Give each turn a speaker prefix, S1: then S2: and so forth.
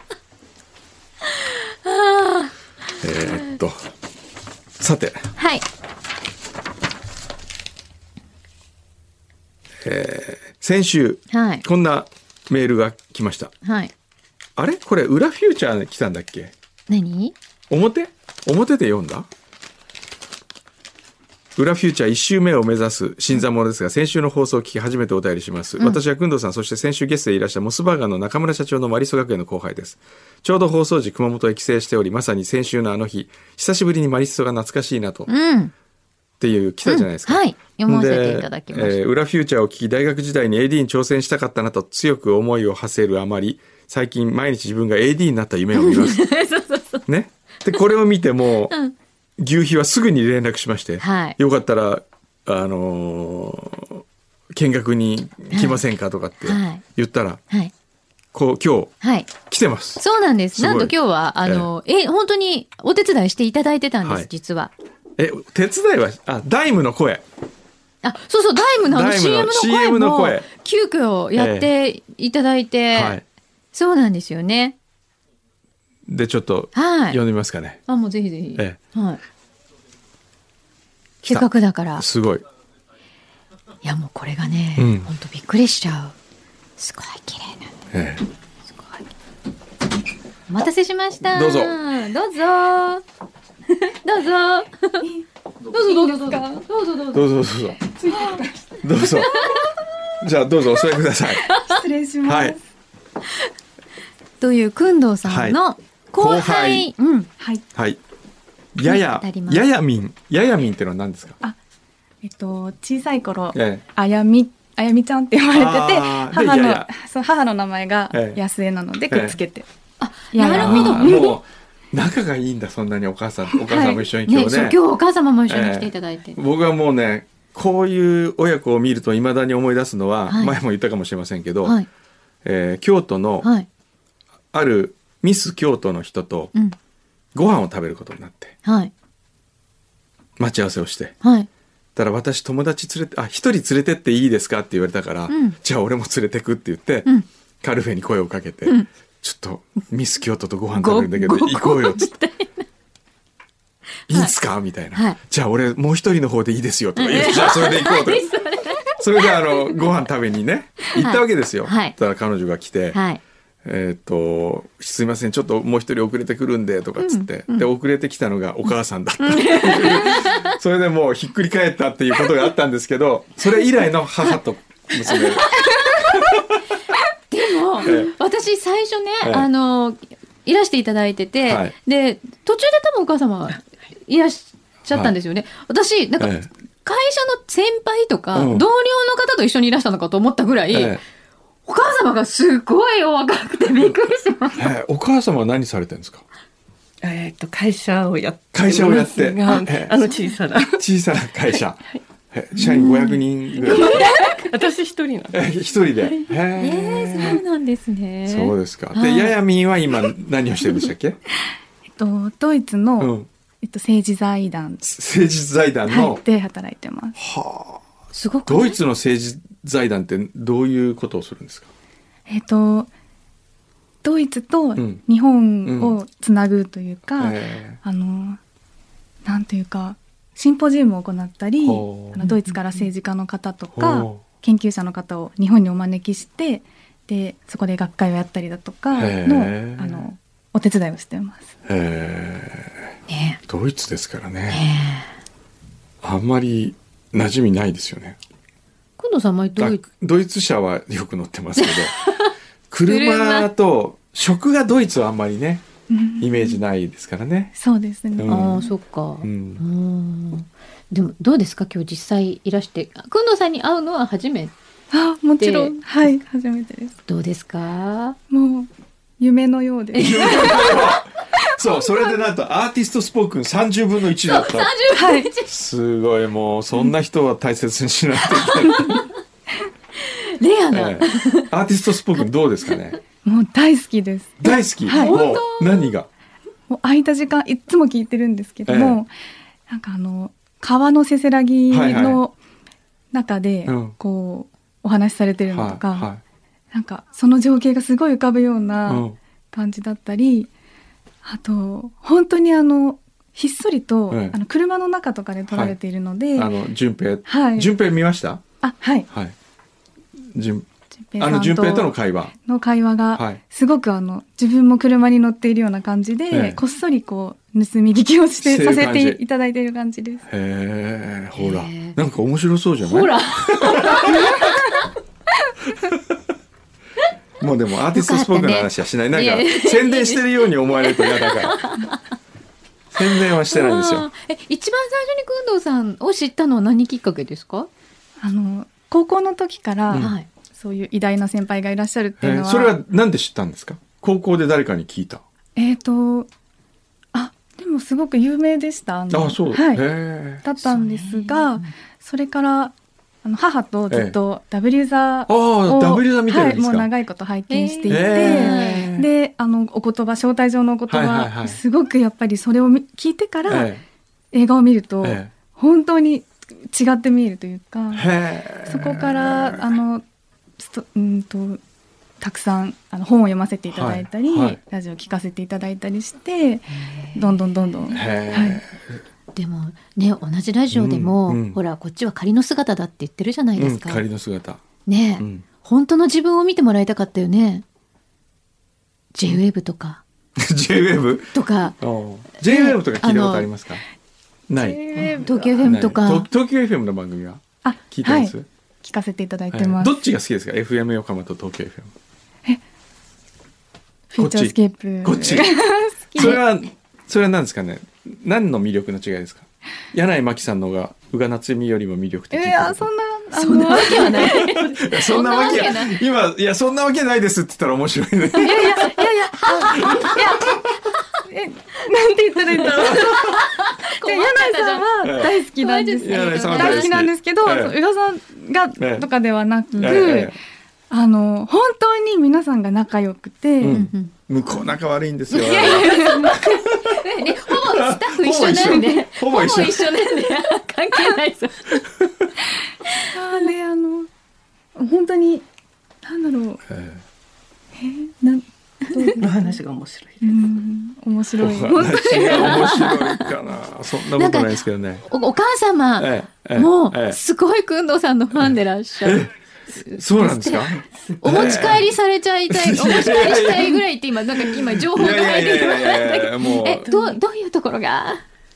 S1: たえーっとさて
S2: はい
S1: 先週、
S2: はい
S1: こんなメールが来ました
S2: はい
S1: あれこれ裏フューチャー来たんだっけ
S2: 何
S1: 表表で読んだ裏フューチャー1周目を目指す新参者ですが、先週の放送を聞き初めてお便りします。私は工藤さん、そして先週ゲストでいらしたモスバーガーの中村社長のマリソ学園の後輩です。ちょうど放送時熊本へ帰省しており、まさに先週のあの日、久しぶりにマリソが懐かしいなと、っ
S2: うん
S1: ていう来たじゃないですか。
S2: うんはい読ませていただきました
S1: でえー裏フューチャーを聞き、大学時代に AD に挑戦したかったなと強く思いを馳せるあまり、最近毎日自分が AD になった夢を見 ます。ね。で、これを見ても、牛皮はすぐに連絡しまして、
S2: はい
S1: よかったら、あのー見学に来ませんかとかって
S2: はい
S1: 言ったら、
S2: はい
S1: こう、今日、
S2: はい
S1: 来てます。
S2: そうなんです
S1: すごい
S2: なんと今日はあのえ本当にお手伝いしていただいてたんです、
S1: はい
S2: 実は
S1: え、手伝いは、あ、ダイムの声。
S2: あそうそうダイムのあの
S1: ダイムの
S2: CM の
S1: CM
S2: 声
S1: の
S2: も
S1: 声
S2: 急遽やっていただいて、
S1: はい。
S2: そうなんですよね
S1: で、ちょっと、
S2: はい
S1: 読んでみますかね。
S2: あもうぜひぜひ、
S1: え
S2: はい
S1: 来
S2: せったかくだから
S1: すごい。
S2: いやもうこれがね、
S1: うん
S2: ほんとびっくりしちゃうすごい綺麗な
S1: ええ
S2: すごいお待たせしました
S1: どうぞ
S2: どうぞ どうぞどうぞどうぞどうぞどうぞどうぞ
S1: どうぞどうぞ。どうぞ。じゃあ、どうぞお座りください。
S3: 失礼します。
S1: はい。
S2: という工藤さんの後
S1: 後
S2: 輩,、
S1: 輩
S2: うん、
S3: はい。
S1: はい。やや
S2: になり、ます
S1: ややみん、ややみんってのは何ですか。
S3: えっと、小さい頃、
S1: え
S3: あやみ、あやみちゃんって言われてて、
S1: あーで
S3: 母
S1: い
S3: の
S1: やい
S3: そう、母の名前が
S1: ええ
S3: 安江なので、くっつけて。
S2: あなるほど
S1: あーもう、仲がいいんだ、そんなにお母さんと、お母さんも一緒に今
S2: ね、
S1: 日
S2: そう
S1: ね
S2: 今。日お母様も一緒に来ていただいて、
S1: 僕はもうね、こういう親子を見ると、未だに思い出すのは、
S2: はい
S1: 前も言ったかもしれませんけど。
S2: はい
S1: えー京都の、
S2: はい
S1: あるミス京都の人と、
S2: うん
S1: ご飯を食べることになって、
S2: はい
S1: 待ち合わせをして。
S2: はい
S1: たら私友達連れて、あ、一人連れてっていいですかって言われたから、
S2: うん
S1: じゃあ俺も連れてくって言って、
S2: うん
S1: カルフェに声をかけて、
S2: ん
S1: ちょっとミス京都とご飯食べるんだけど
S2: ごご
S1: 行こうよっつって。いいんすか、みたいな、
S2: はい
S1: じゃあ俺もう一人の方でいいですよとか言って、じゃあそれで行こうとか。それであの、ご飯食べにね、行ったわけですよ。
S2: はいはい
S1: たら彼女が来て、
S2: はい
S1: えーっと、すいません、ちょっともう一人遅れてくるんで、とかっつって、で、遅れてきたのがお母さんだった。 それでもうひっくり返ったっていうことがあったんですけど、それ以来の母と娘。
S2: でも、
S1: ええ
S2: 私最初ね、
S1: ええ
S2: あのいらしていただいてて、
S1: はい
S2: で途中で多分お母様いらっしゃったんですよね、私なんか、
S1: ええ
S2: 会社の先輩とか、
S1: うん
S2: 同僚の方と一緒にいらしたのかと思ったぐらい、
S1: え
S2: お母様がすごいお若くてびっくりしまし
S1: えええお母様は何されてるんですか
S4: えっと会社をやって
S1: 会社をやって
S4: ますが
S1: ええ
S4: あの小さな
S1: 小さな会社。え社員500人ぐらい。
S4: 私一人なの
S1: え一人で。へ
S2: た。ええ
S1: え
S2: そうなんですね。
S1: そうですか。
S2: は
S1: で、
S2: い
S1: ややみんは今何をしてるんでしたっけ
S3: えっと、ドイツの、
S1: うん。
S3: えっと、政治財団、
S1: 政治財団の、
S3: はい、で働いてます。
S2: すごく、
S1: ドイツの政治財団ってどういうことをするんですか
S3: えっと、ドイツと
S1: ん
S3: 日本をつなぐというか、
S1: え
S3: あのなんというかシンポジウムを行ったり
S1: ほう
S3: あのドイツから政治家の方と
S1: ほ
S3: か
S1: う
S3: 研究者の方を日本にお招きしてでそこで学会をやったりだとか
S1: へえ
S3: のあのお手伝いをしてます。
S1: ーえ
S2: ね
S1: ードイツですからね。あんまり馴染みないですよね。
S2: くんのさん前ど
S1: だ
S2: ういう
S1: ドイツ車はよく乗ってますけど、車と食がドイツはあんまりね、イメージないですからね。
S3: そうですね、
S1: うん
S2: ああ、そっか。
S1: う。
S2: うんんでもどうですか今日実際いらしてくんのさんに会うのは初めて
S3: あもちろんはい初めてです
S2: どうですか
S3: もう夢のようです
S1: そう、それでなんとアーティストスポークン30分の1だった。
S3: はい
S1: すごい、もうそんな人は大切にしないといけ
S2: レ
S1: な
S2: アな、
S1: い。ええアーティストスポークンどうですかね
S3: もう大好きです
S1: 大好き。
S3: はい
S1: もう何が
S3: もう空いた時間いっつも聞いてるんですけども、なんかあの川のせせらぎ
S1: はいは
S3: の中で
S1: うん
S3: こうお話しされてるのとか、
S1: は
S3: なんかその情景がすごい浮かぶよう
S1: いはい。
S3: な
S1: う
S3: ん感じだったり、あと本当にあのひっそりと、
S1: ええ
S3: あの車の中とかで撮られているので、
S1: あ
S3: はい、
S1: の、順平。
S3: はい
S1: 順平見ました
S3: あはい
S1: はい。順
S3: 純
S1: あの順
S3: 平さ
S1: 平
S3: ん
S1: と
S3: と
S1: の
S3: の
S1: 会話。
S3: 会話が、
S1: はい
S3: すごくあの自分も車に乗っているような感じで、
S1: ええ
S3: こっそりこう盗み聞きをし
S1: して
S3: て
S1: る
S3: さ
S1: 感じ
S3: せていただいている感じです。
S1: へえ、ほら
S2: へえ。
S1: なんか面白そうじゃない
S2: ほら
S1: もうでもアーティストスポークの話はしない。なん
S2: よか
S1: か
S2: ったねいえいえ
S1: 宣伝してるように思われると嫌 だから。宣伝はしてないんです
S2: あ
S1: よ
S2: ー。え一番最初にくんどうさんを知ったのは何きっかけですか、
S3: あの高校の時から、
S2: はい
S3: そういう偉大な先輩がいらっしゃるっていう
S1: へ
S3: の
S1: え
S3: は、
S1: それはなんで知ったんですか高校で誰かに聞いた。
S3: えっ、とあでもすごく有名でしたあの
S1: あ、そう。
S3: はい、
S1: へえ。
S3: だったんですがそ,、れからあの母とずっと W 座
S1: ああ、
S3: を、
S1: W 座見てるんです
S3: はい、もう
S1: か
S3: 長いこと拝見していて、
S1: ええ
S3: であのお言葉招待状のお言葉、
S1: はいはいはい
S3: すごくやっぱりそれを見聞いてから、
S1: え
S3: 映画を見ると、
S1: ええ
S3: 本当に違って見えるというか。
S1: えへえ。
S3: そこからあのストうんとたくさんあの本を読ませていただいたり、
S1: はいはい
S3: ラジオを聞かせていただいたりしてどんどんどんどん、
S1: へ
S3: はい
S2: でもね同じラジオでも、
S1: うんうん
S2: ほらこっちは仮の姿だって言ってるじゃない
S1: え。
S2: で
S1: うん、
S2: すか、
S1: 仮の姿。
S2: ねえ、
S1: うん
S2: 本当の自分を見てもらいたかったよね JWEB とか
S1: J-Wave?
S2: とか
S1: おう J-Wave とか聞いたことありますかない。
S2: 東京 FM と
S1: ない
S2: か
S1: と東京 FM の番組は
S3: あ
S1: 聞いてます、
S3: はい、聞かせていただい
S1: え
S3: てま
S1: ー
S3: す、
S1: どっちが好きですか FM 横浜と東京 FM
S3: フューチャースケープ。
S1: こっちそれはそれは何ですかね何の魅力の違いですか柳井真紀さんの方が宇賀夏美よりも魅力
S3: い
S1: 的ってこと
S3: や、そんな、そんなわけはない。い
S1: いやそんなわけない今いやそんなわけないですって言ったら面白いね
S3: やいや、いやいや、いや、え、 なんて言ったらいいんだろう。で
S2: 困っちゃっ
S3: 柳井
S2: たじゃ
S3: さん
S2: ん
S3: は大好きなんです
S2: ええ
S1: 柳井さんは
S3: 大好きなんですけど、
S1: ええ
S3: そう宇賀さん
S1: ええ
S3: がとかではなく、
S1: ええ
S3: あの本当に皆さんが仲良くて、
S1: うん
S2: うん
S1: 向こう仲悪いんですよ
S2: ね、ほぼスタッフ一緒なんで。
S1: ほぼ一緒
S2: ほぼ一緒なんで、関係ないです。
S3: あーであの本当になんだろう
S1: え
S3: なん
S4: の話が面白い。
S3: うん面
S1: えお
S3: 白い。本当
S1: 話が面白いかなそんなことないですけどね
S2: おお母様、
S1: ええええ
S2: も
S1: ええ
S2: う、すごいくんどうさんのファンでらっしゃる。
S1: そうなんですか
S2: お持ち帰りされちゃいたい、お持ち帰りしたいぐらいって今、なんか今情報
S1: い
S2: が
S1: やいや
S2: 入
S1: い
S2: ってきま
S1: やい
S2: した
S1: やい
S2: け
S1: やも
S2: ど。
S1: う
S2: え、どう、どういうところが